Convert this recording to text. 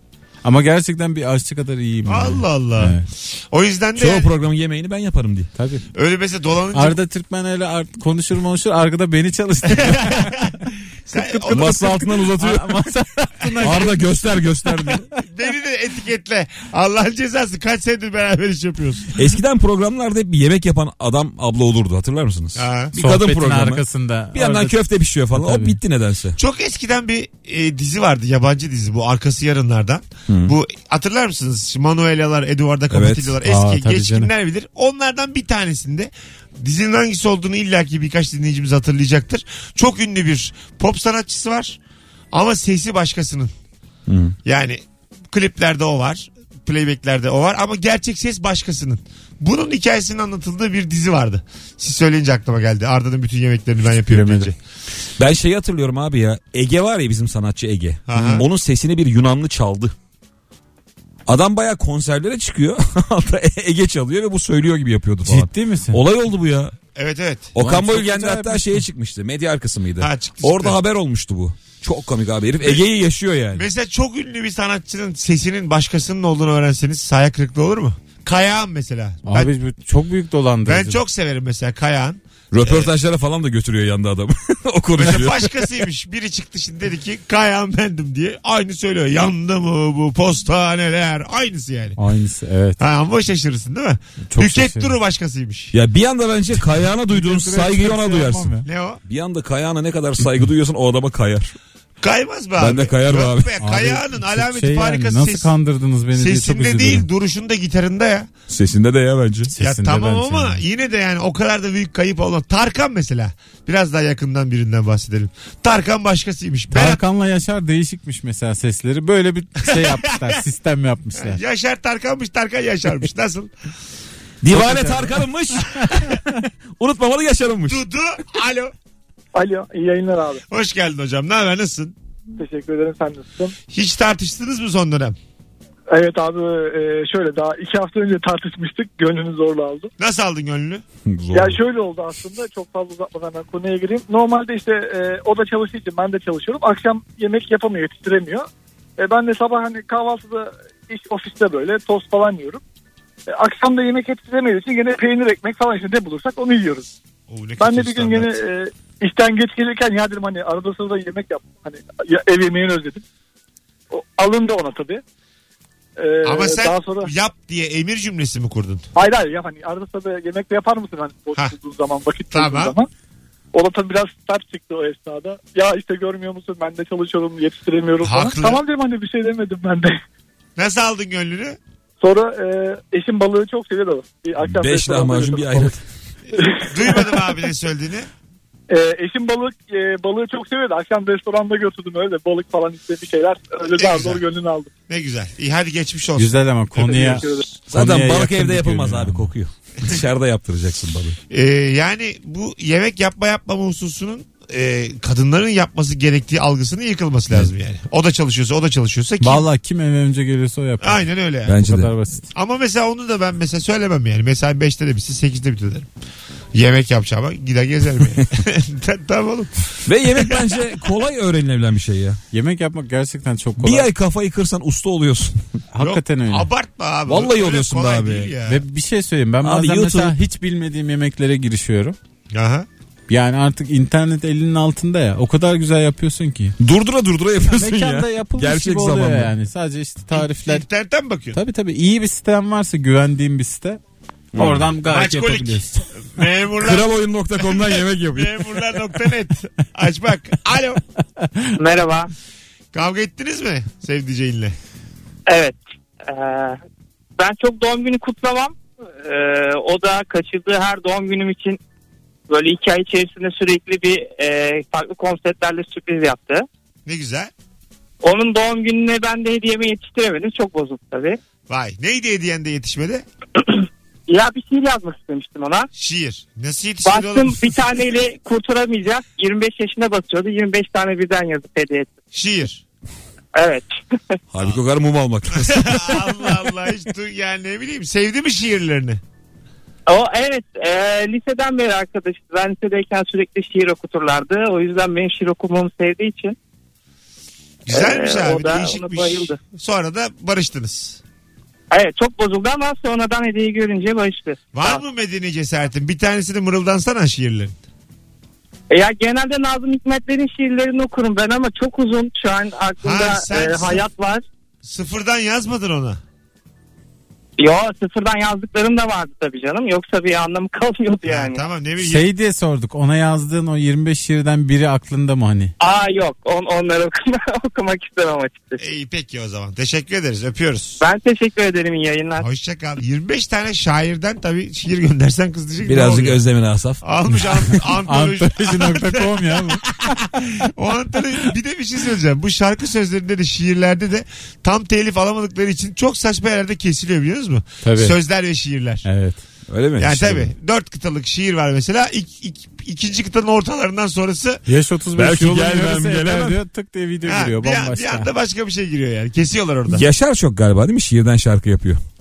Ama gerçekten bir aşçı kadar iyiyim. yani. Allah Allah. Evet. O yüzden de Çoğu yani programın yemeğini ben yaparım diye. Tabii. öyle mesela dolanınca Arda Türkmen öyle ar- konuşur konuşur arkada beni çalıştırıyor. sen, o- Masa altından uzatıyor. Masa altına- Arda göster göster diyor. beni de etiketle. Allah'ın cezası kaç senedir beraber iş yapıyorsun. Eskiden programlarda hep bir yemek yapan adam abla olurdu hatırlar mısınız? Ha. Bir kadın Sohbetin programı. arkasında. Bir yandan Arda- köfte pişiyor falan. O Tabii. bitti nedense. Çok eskiden bir e, dizi vardı yabancı dizi bu arkası yarınlardan. Bu hatırlar mısınız? Manuela'lar, Eduardo Capetillo'lar Evet. Aa, eski tabii geçkinler bilir. Onlardan bir tanesinde dizinin hangisi olduğunu illaki birkaç dinleyicimiz hatırlayacaktır. Çok ünlü bir pop sanatçısı var ama sesi başkasının. Yani kliplerde o var. Playbacklerde o var ama gerçek ses başkasının. Bunun hikayesinin anlatıldığı bir dizi vardı. Siz söyleyince aklıma geldi. Arda'nın bütün yemeklerini ben yapıyorum bilemedim. deyince. Ben şeyi hatırlıyorum abi ya. Ege var ya bizim sanatçı Ege. Aha. Onun sesini bir Yunanlı çaldı. Adam bayağı konserlere çıkıyor. Altta Ege çalıyor ve bu söylüyor gibi yapıyordu falan. Ciddi misin? Olay oldu bu ya. Evet evet. Okan Ulan çok Bayülgen de acayip hatta bir şeye çıkmıştı. Medya arkası mıydı? Ha, çıktı, Orada çıktı. haber olmuştu bu. Çok komik abi herif. Ege'yi yaşıyor yani. Mesela çok ünlü bir sanatçının sesinin başkasının olduğunu öğrenseniz saya kırıklığı olur mu? Kayağan mesela. ben, Abi bu çok büyük dolandırıcı. ben çok severim mesela Kayağan. Röportajlara falan da götürüyor yanında adam. o Mesela konuşuyor. başkasıymış. Biri çıktı şimdi dedi ki Kayağan bendim diye. Aynı söylüyor. Yandı mı bu postaneler? Aynısı yani. Aynısı evet. Ha, ama şaşırırsın değil mi? Çok Nükhet şaşırırım. Duru başkasıymış. ya bir anda bence Kayağan'a duyduğun saygıyı ona Yapamam duyarsın. ya. Ne o? Bir anda Kayağan'a ne kadar saygı duyuyorsan o adama kayar. Kaymaz mı abi? Ben de kayar mı Yok abi? Be, Abi, kayağının çok alameti şey yani, farikası Nasıl ses- kandırdınız beni diye çok sesinde üzüldüm. değil duruşunda gitarında ya. Sesinde de ya bence. Ya Sesinde tamam bence ama yani. yine de yani o kadar da büyük kayıp olan. Tarkan mesela. Biraz daha yakından birinden bahsedelim. Tarkan başkasıymış. Berat, Tarkan'la Yaşar değişikmiş mesela sesleri. Böyle bir şey yapmışlar. sistem yapmışlar. Yaşar Tarkan'mış Tarkan Yaşar'mış. Nasıl? Divane Tarkan'ınmış. Unutmamalı yaşarınmış. Dudu alo. Alo iyi yayınlar abi. Hoş geldin hocam. Ne haber nasılsın? Teşekkür ederim sen nasılsın? Hiç tartıştınız mı son dönem? Evet abi e, şöyle daha iki hafta önce tartışmıştık. Gönlünü zorla aldım. Nasıl aldın gönlünü? Zor. Ya şöyle oldu aslında çok fazla uzatmadan ben konuya gireyim. Normalde işte e, o da çalıştığı için ben de çalışıyorum. Akşam yemek yapamıyor yetiştiremiyor. E, ben de sabah hani kahvaltıda iş ofiste böyle tost falan yiyorum. E, akşam da yemek yetiştiremediği için yine peynir ekmek falan işte ne bulursak onu yiyoruz. Oo, ne Ben de kötü bir gün yine standart. e, işten geç gelirken ya dedim hani arada sırada yemek yap. Hani ya, ev yemeğini özledim. O, alındı ona tabii. E, Ama sen daha sonra yap diye emir cümlesi mi kurdun? hayır hayır ya hani arada sırada yemek de yapar mısın hani boş Hah. bulduğun zaman vakit Tamam. bulduğun zaman. O da tabii biraz sert çıktı o esnada. Ya işte görmüyor musun ben de çalışıyorum yetiştiremiyorum falan. Haklı. Tamam dedim hani bir şey demedim ben de. Nasıl aldın gönlünü? Sonra e, eşim balığı çok seviyor da. Bir akşam Beş restoranda lahmacun yedim. bir ayran. Duymadım abi ne söylediğini. E, eşim balık e, balığı çok seviyordu. Akşam restoranda götürdüm öyle de balık falan işte bir şeyler. Öyle daha güzel. zor gönlünü aldım. Ne güzel. İyi hadi geçmiş olsun. Güzel ama konuya... Teşekkür ederim. Zaten konuya balık yakın evde bir yapılmaz görünüm. abi kokuyor. Dışarıda yaptıracaksın balığı. Ee, yani bu yemek yapma yapmama hususunun e, kadınların yapması gerektiği algısının yıkılması lazım yani. O da çalışıyorsa o da çalışıyorsa ki Vallahi kim eve önce gelirse o yapar. aynen öyle yani. Bu Bence de. kadar basit. Ama mesela onu da ben mesela söylemem yani. Mesela 5'te de bitsin 8'de bitiyor derim. Yemek yapacağıma gider gezerim yani. Ta- tamam oğlum. Ve yemek bence kolay öğrenilebilen bir şey ya. Yemek yapmak gerçekten çok kolay. Bir ay kafayı kırsan usta oluyorsun. Hakikaten Yok, öyle. Abartma abi. Vallahi Öyle oluyorsun be kolay abi. değil ya. Ve bir şey söyleyeyim. Ben Abi bazen YouTube- mesela hiç bilmediğim yemeklere girişiyorum. Aha. Yani artık internet elinin altında ya. O kadar güzel yapıyorsun ki. Durdura durdura yapıyorsun Mekanda ya. yapılmış Gerçek gibi oluyor zamanda. yani. Sadece işte tarifler. İnternetten mi bakıyorsun? Tabii tabii iyi bir sistem varsa güvendiğim bir site. Hmm. Oradan gayet Maçkolik. yapabiliyorsun. Memurlar. Kraloyun.com'dan yemek yapıyor. Memurlar.net. Aç bak. Alo. Merhaba. Kavga ettiniz mi sevdiceğinle? Evet. Ee, ben çok doğum günü kutlamam. Ee, o da kaçırdığı her doğum günüm için böyle iki ay içerisinde sürekli bir e, farklı konseptlerle sürpriz yaptı. Ne güzel. Onun doğum gününe ben de hediyemi yetiştiremedim. Çok bozuldu tabii. Vay. Neydi hediyen de yetişmedi? Ya bir şiir yazmak istemiştim ona. Şiir. Nasıl yetişmedi Baktım oğlum? bir taneyle kurtulamayacak. 25 yaşına basıyordu. 25 tane birden yazıp hediye ettim. Şiir. Evet. Halbuki o kadar mum almak lazım. Allah Allah. Hiç du- yani ne bileyim. Sevdi mi şiirlerini? O evet e, liseden beri arkadaşız. Ben lisedeyken sürekli şiir okuturlardı. O yüzden benim şiir okumamı sevdiği için Güzelmiş Ee, abi. o da ona değişikmiş. bayıldı. Sonra da barıştınız. Evet çok bozuldu ama sonradan hediyeyi görünce barıştı. Var Tamam. mı medeni cesaretin? Bir tanesini mırıldansana şiirlerin. E ya genelde Nazım Hikmetler'in şiirlerini okurum ben ama çok uzun. Şu an aklımda Ha, sen- e, hayat var. Sıfırdan yazmadın ona. Yo sıfırdan yazdıklarım da vardı tabii canım. Yoksa bir anlamı kalmıyordu Ha, yani. tamam ne bileyim. Şey diye sorduk. Ona yazdığın o 25 şiirden biri aklında mı hani? Aa yok on, onları okuma, okumak istemem açıkçası. İyi peki o zaman. Teşekkür ederiz. Öpüyoruz. Ben teşekkür ederim iyi yayınlar. Hoşça kal. 25 tane şairden tabii şiir göndersen kız diyecek. ne Birazcık oluyor? özlemin asaf. Almış an, antoloji. Antoloji.com ya bu. o antoloji. Bir de bir şey söyleyeceğim. Bu şarkı sözlerinde de şiirlerde de tam telif alamadıkları için çok saçma yerlerde kesiliyor biliyor musunuz? Tabii. Sözler ve şiirler. Evet. Öyle mi? Şey Yani İşte bu. tabii. Dört kıtalık şiir var mesela. İk, ik- ikinci kıtanın ortalarından sonrası Yaş 35 Belki yolun gelmem, yarısı yeter gelemem. diyor. Tık diye video ha, giriyor. bir, an- bir Bambaşka. anda başka bir şey giriyor yani. Kesiyorlar orada. Yaşar çok galiba değil mi? Şiirden şarkı yapıyor.